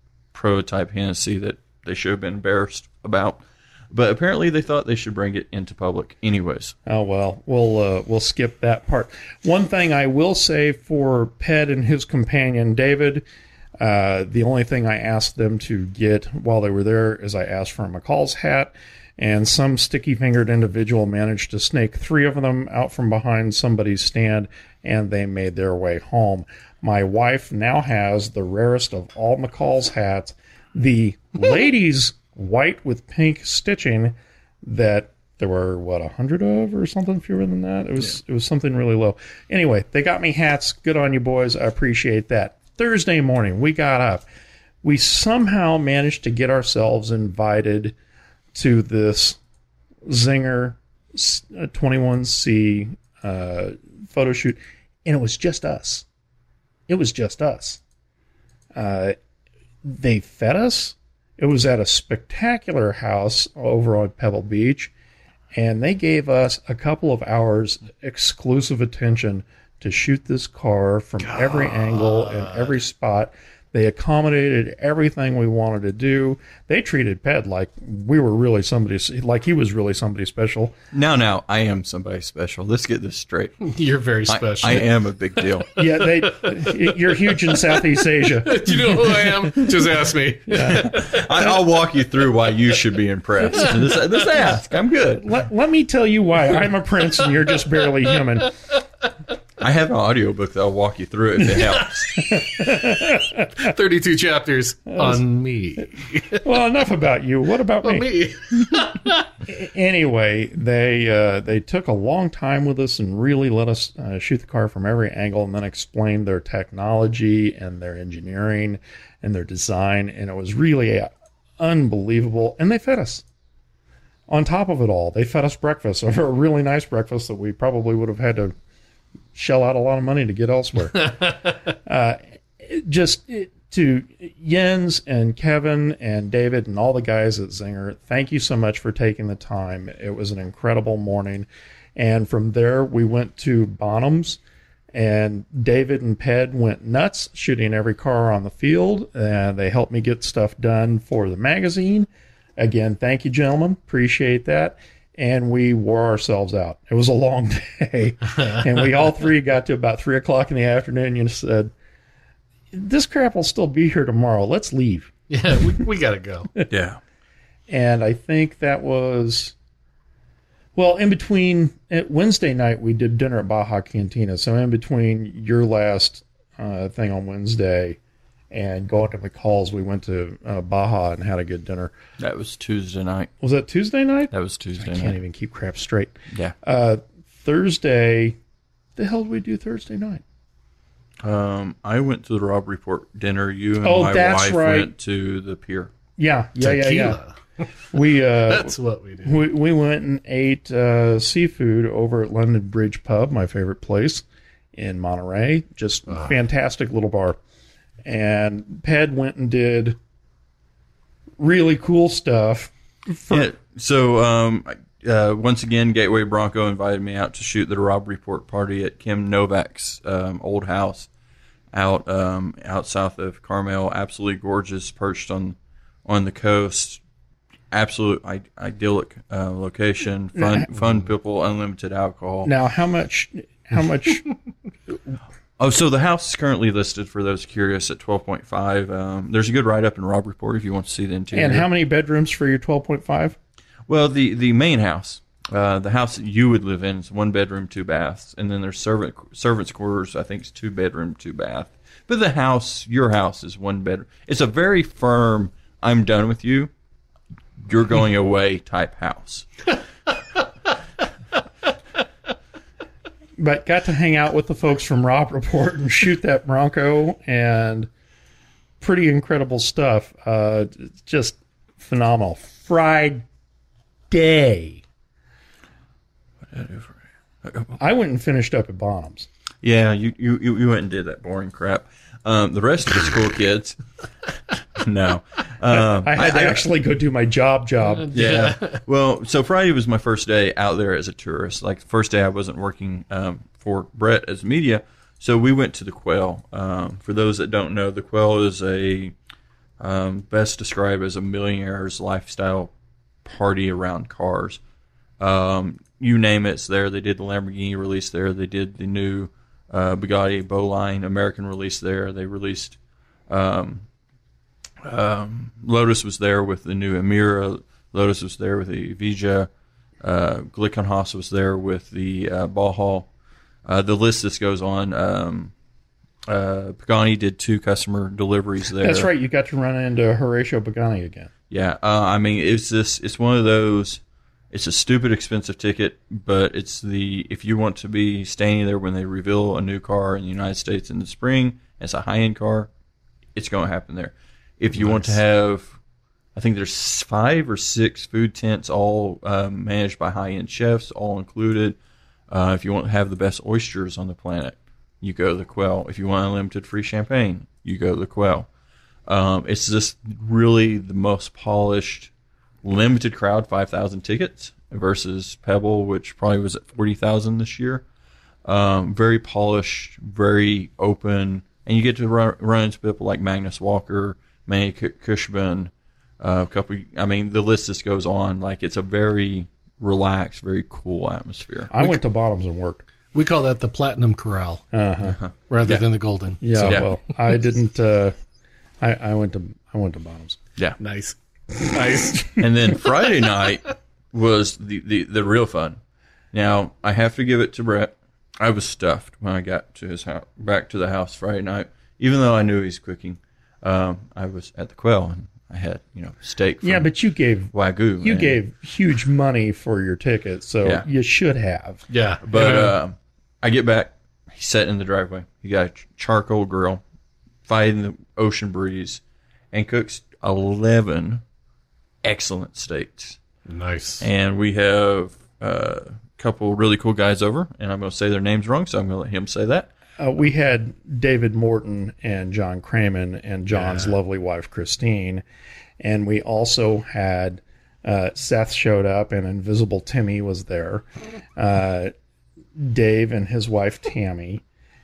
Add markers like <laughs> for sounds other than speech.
prototype Hennessy that they should have been embarrassed about. But apparently they thought they should bring it into public anyways. Oh well, we'll uh, we'll skip that part. One thing I will say for Ped and his companion David, uh, the only thing I asked them to get while they were there is I asked for a McCall's hat, and some sticky-fingered individual managed to snake three of them out from behind somebody's stand, and they made their way home. My wife now has the rarest of all McCall's hats, the <laughs> ladies' white with pink stitching that there were what a hundred of or something fewer than that. It was it was something really low. Anyway, they got me hats. Good on you boys. I appreciate that. Thursday morning, we got up. We somehow managed to get ourselves invited to this Czinger uh, 21C uh, photo shoot, and it was just us. It was just us. Uh, they fed us. It was at a spectacular house over on Pebble Beach, and they gave us a couple of hours exclusive attention to shoot this car from every angle and every spot. They accommodated everything we wanted to do. They treated Ped like we were really somebody, like he was really somebody special. Now, now, I am somebody special. Let's get this straight. <laughs> You're very special. I am a big deal. <laughs> Yeah, they. you're huge in Southeast Asia. <laughs> Do you know who I am? Just ask me. I, I'll walk you through why you should be impressed. Just, just ask. I'm good. Let, let me tell you why I'm a prince and you're just barely human. I have an audiobook that I'll walk you through it if it helps. <laughs> 32 chapters on <laughs> me. Well, enough about you. What about me? Me. <laughs> anyway, they uh, they took a long time with us and really let us uh, shoot the car from every angle, and then explained their technology and their engineering and their design, and it was really uh, unbelievable. And they fed us. On top of it all, they fed us breakfast, a really nice breakfast that we probably would have had to shell out a lot of money to get elsewhere. <laughs> uh, just to Jens and Kevin and David and all the guys at Czinger, thank you so much for taking the time. It was an incredible morning. And from there, we went to Bonhams, and David and Ped went nuts shooting every car on the field. And they helped me get stuff done for the magazine. Again, thank you, gentlemen. Appreciate that. And we wore ourselves out. It was a long <laughs> day. and we all three got to about three o'clock in the afternoon and said, This crap will still be here tomorrow. Let's leave. <laughs> Yeah, we, we got to go. <laughs> Yeah. And I think that was, well, in between at Wednesday night, we did dinner at Baja Cantina. So in between your last uh, thing on Wednesday and going to McCall's, we went to uh, Baja and had a good dinner. That was Tuesday night. Was that Tuesday night? That was Tuesday I can't even keep crap straight. Yeah. Uh, Thursday, the hell did we do Thursday night? Um, I went to the Robb Report dinner. You and Oh, my that's wife right. went to the pier. Yeah, yeah, yeah, yeah. We uh, <laughs> That's what we do. we, we went and ate uh, seafood over at London Bridge Pub, my favorite place in Monterey. Just fantastic little bar. And Ped went and did really cool stuff. Yeah. So, um, uh, once again, Gateway Bronco invited me out to shoot the Robb Report party at Kim Novak's um, old house out um, out south of Carmel. Absolutely gorgeous, perched on on the coast. Absolute I- idyllic uh, location. Fun, fun people, unlimited alcohol. Now, how much? How much? <laughs> Oh, so the house is currently listed for those curious at twelve point five. Um, there's a good write up in Robb Report if you want to see the interior. and how many bedrooms for your twelve point five? Well, the the main house, uh, the house that you would live in, is one bedroom, two baths, and then there's servant servants' quarters. I think it's two bedroom, two bath. But the house, your house, is one bedroom. It's a very firm. I'm done with you. You're going <laughs> away type house. <laughs> But got to hang out with the folks from Robb Report and shoot that Bronco and pretty incredible stuff. Uh, just phenomenal. Friday. I went and finished up at Bonhams. Yeah, you you you went and did that boring crap. Um, the rest of the school kids, <laughs> no. Um, I had to actually go do my job job. Yeah. well, so Friday was my first day out there as a tourist. Like the first day I wasn't working um, for Brett as media. So we went to the Quail. Um, for those that don't know, the Quail is a um, best described as a millionaire's lifestyle party around cars. Um, you name it, it's there. They did the Lamborghini release there. They did the new uh, Bugatti Bolide American release there. They released um, um, Lotus was there with the new Emira. Lotus was there with the Evija. Uh, Glickenhaus was there with the uh, Baja. Uh, the list just goes on. Um, uh, Pagani did two customer deliveries there. That's right. You got to run into Horacio Pagani again. Yeah, uh, I mean, it's this. It's one of those. It's a stupid expensive ticket, but it's the if you want to be standing there when they reveal a new car in the United States in the spring, it's a high end car. It's going to happen there. If you want to have, I think there's five or six food tents, all um, managed by high end chefs, all included. Uh, if you want to have the best oysters on the planet, you go to the Quail. If you want unlimited free champagne, you go to the Quail. Um, it's just really the most polished, limited crowd, 5,000 tickets versus Pebble, which probably was at 40,000 this year. Um, very polished, very open, and you get to run, run into people like Magnus Walker, Manny K- Khoshbin, uh, a couple. I mean, the list just goes on. Like it's a very relaxed, very cool atmosphere. I went to Bottoms and worked. We call that the platinum corral Uh-huh. <laughs> rather than the golden. Yeah, Yeah. well, I didn't. Uh, I, I went to I went to Bottoms. Yeah. Nice. <laughs> Nice. and then Friday night was the, the, the real fun. Now I have to give it to Brett. I was stuffed when I got to his house, back to the house Friday night. Even though I knew he's cooking, um, I was at the Quail and I had you know steak. From Yeah, but you gave wagyu. you man. gave huge money for your ticket, so Yeah. you should have. Yeah, But Yeah. uh, I get back. He's sitting in the driveway. He got a charcoal grill, fighting the ocean breeze, and cooks eleven excellent steaks. nice. And we have uh, a couple really cool guys over, and I'm going to say their names wrong, so I'm going to let him say that. Uh, we had David Morton and John Cramen and John's lovely wife Christine, and we also had uh, Seth showed up and Invisible Timmy was there, uh, Dave and his wife Tammy.